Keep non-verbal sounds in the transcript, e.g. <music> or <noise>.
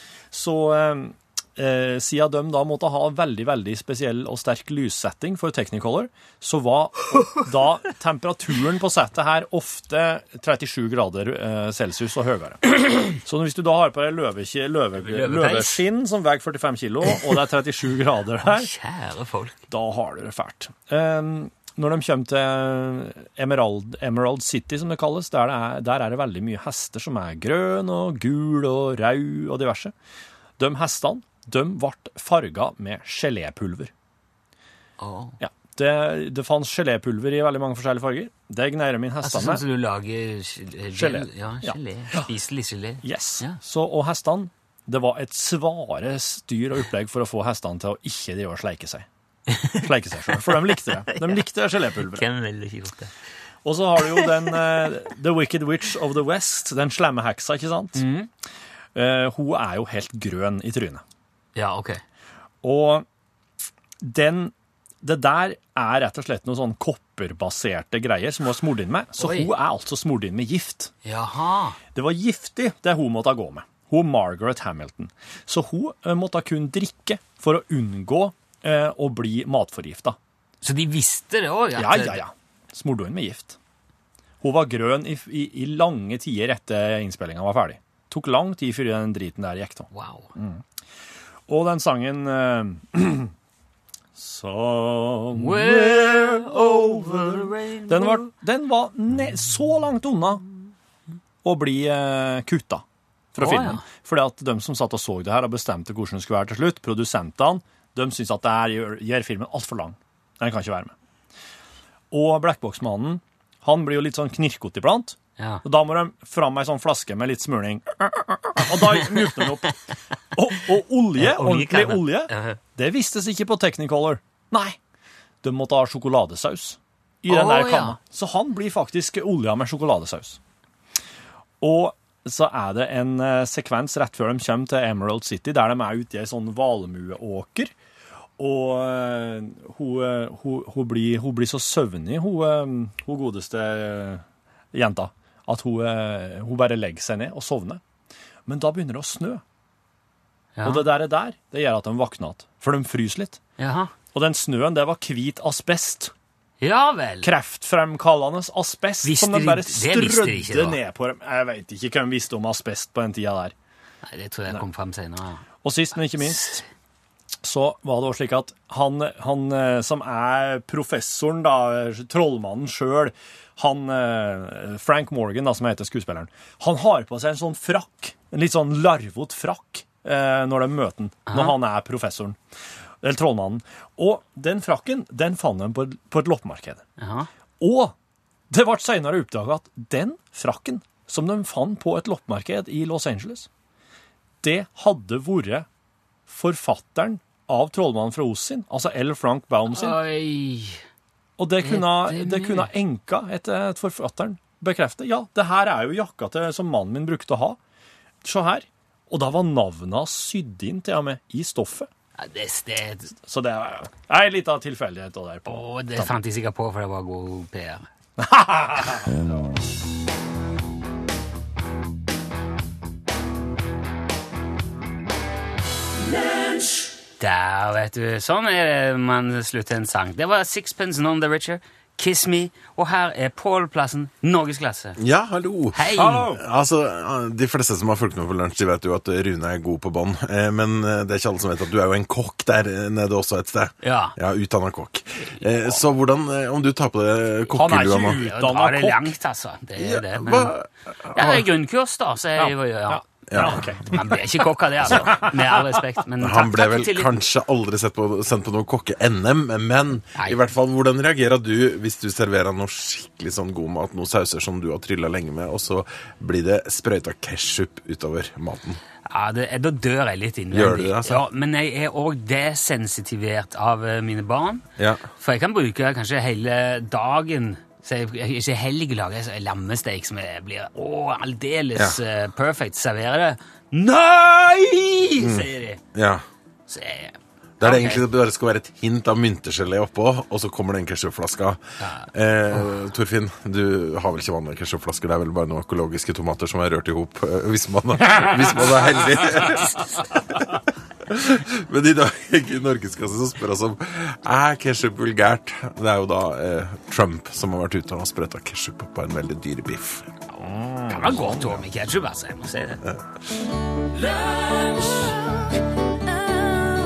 Så eh, eh, siden de da måtte ha veldig, veldig spesiell og sterk lyssetting for Technicolor, så var <laughs> da temperaturen på settet her ofte 37 grader eh, celsius og høyere. <clears throat> Så hvis du da har på deg løve, løve, Løvepeis. løveskinn som veier 45 kilo, og det er 37 grader der, Kjære folk. da har du det fælt. Ehm, når de kommer til Emerald, Emerald City, som det kalles, der, det er, der er det veldig mye hester som er grønn og gul og rød og diverse. De hestene de ble farga med gelépulver. Å. Ja, det, det fantes gelépulver i veldig mange forskjellige farger. Det gneier min Altså sånn hestene med. som du lager gelé? Gelé. Ja, Ja. gelé. Spiselig gelé. Yes. Ja. Så, og hestene Det var et svare styr og opplegg for å få hestene til å ikke drive og sleike seg. Sleike seg sjøl. For de likte det. <laughs> De likte gelépulveret. Hvem ville ikke gjort det? Og så har du jo den eh, The Wicked Witch of the West, den slemme heksa, ikke sant? Eh, hun er jo helt grønn i trynet. Ja, ok. Og den Det der er rett og slett noen sånn kopperbaserte greier som hun er smurt inn med. Så Oi. hun er altså smurt inn med gift. Jaha. Det var giftig, det hun måtte gå med. Hun Margaret Hamilton. Så hun eh, måtte kun drikke for å unngå eh, og blir matforgifta. Så de visste det òg? Ja, ja, ja. Smurte hun med gift. Hun var grønn i, i, i lange tider etter innspillinga var ferdig. Tok lang tid før den driten der gikk. da. Wow. Mm. Og den sangen eh, <clears throat> Somewhere We're over rainbow. Den var, den var ne så langt unna å bli eh, kutta fra Å, filmen. ja. Fordi at de som satt og så det her, og bestemte hvordan det skulle være til slutt, produsentene, de syns at det her gjør, gjør filmen altfor lang. Den kan ikke være med. Og Blackbox-mannen, han blir jo litt sånn knirkete iblant. Ja. Og da må de fram med ei sånn flaske med litt smurning. Og da mjukner den opp. Og, og olje, Ja, olje kan ordentlig det. olje, Ja. det vistes ikke på Technicolor. Nei. De måtte ha sjokoladesaus i Å, den der ja. kanna. Så han blir faktisk olja med sjokoladesaus. Og så er det en eh, sekvens rett før de kommer til Emerald City, der de er ute i ei sånn valmueåker. Og eh, hun, eh, hun, hun, blir, hun blir så søvnig, hun, eh, hun godeste eh, jenta, at hun, eh, hun bare legger seg ned og sovner. Men da begynner det å snø. Ja. Og det der, der det gjør at de våkner igjen, for de fryser litt. Jaha. Og den snøen, det var hvit asbest. ja vel. Kreftfremkallende asbest Visste som de de- bare det visste de strødde ikke, da. ned på dem. Jeg veit ikke hvem visste om asbest på den tida der. Nei, det tror jeg kom fram senere. ja. Og sist, men ikke minst, så var det også slik at han, han eh, som er professoren, da, trollmannen sjøl, han eh, Frank Morgan, da, som heter skuespilleren, han har på seg en sånn frakk, en litt sånn larvot frakk, eh, når de møter han, når han er professoren, eller trollmannen. Og den frakken, den fant de på, på et loppemarked. Jaha. Og det ble senere oppdaga at den frakken som de fant på et loppemarked i Los Angeles, det hadde vært forfatteren av 'Trollmannen fra Oz' sin, altså L. Frank Baum sin. Oi. Og det kunne, Ah, det det kunne enka etter et forfatteren bekrefte. Ja, det her er jo jakka til, som mannen min brukte å ha. Se her. Og da var navnet hans sydd inn til og med i stoffet. Ja, det, det, Så det er ei lita tilfeldighet. og der på. å, det fant de sikkert på, for det var god PR. Der, vet du. Sånn er det man slutter en sang. Det var Sixpence None the Richer, Kiss Me, og her er Pål Plassen, norgesklasse. Ja, hallo. Hei! Hallo! Altså, De fleste som har fulgt med på lunsj, de vet jo at Rune er god på bånd. Eh, Men eh, det er ikke alle som vet at du er jo en kokk der nede også et sted. Ja. ja Utdanna kokk. Eh, Så hvordan eh, Om du tar på deg Han er kokkelua ikke nå Ja, Da er utdanna det kokk. langt, altså. Det er det. Men, Hva? ja, det er grunnkurs, da. Så jeg, ja. Ja. ja, ok. Han ble ikke kokk av det, altså. Med all respekt. Men takk, Han ble takk for vel tilliten. kanskje aldri sett på, sendt på noe kokke-NM, men Nei. i hvert fall, hvordan reagerer du hvis du serverer noe skikkelig sånn god mat, noen sauser som du har trylla lenge med, og så blir det sprøyta ketsjup utover maten? Ja, det, eh, da dør jeg litt innvendig. Gjør du det, altså? Ja, men jeg er òg desensitivert av eh, mine barn. Ja. For jeg kan bruke kanskje hele dagen så jeg, jeg- Ikke helg lager jeg så- lammesteik som jeg blir å, aldeles Ja. eh, perfect. Serverer det. Nei! Mm. sier de. ja. Så jeg, Der det Ok. egentlig bare skal være et hint av myntegelé oppå, og så kommer den ketsjupflaska. Eh, Torfinn, du har vel ikke vanlige ketsjupflasker? Det er vel bare noen økologiske tomater som er rørt i hop, eh, hvis, man- hvis man er heldig. <laughs> Men i dag i Norgeskassen så spør oss om er ketsjup vulgært. Det er jo da eh, Trump som har vært ute og sprøyta ketsjup på en veldig dyr biff. kan være godt òg med ketsjup, altså. Jeg må si det.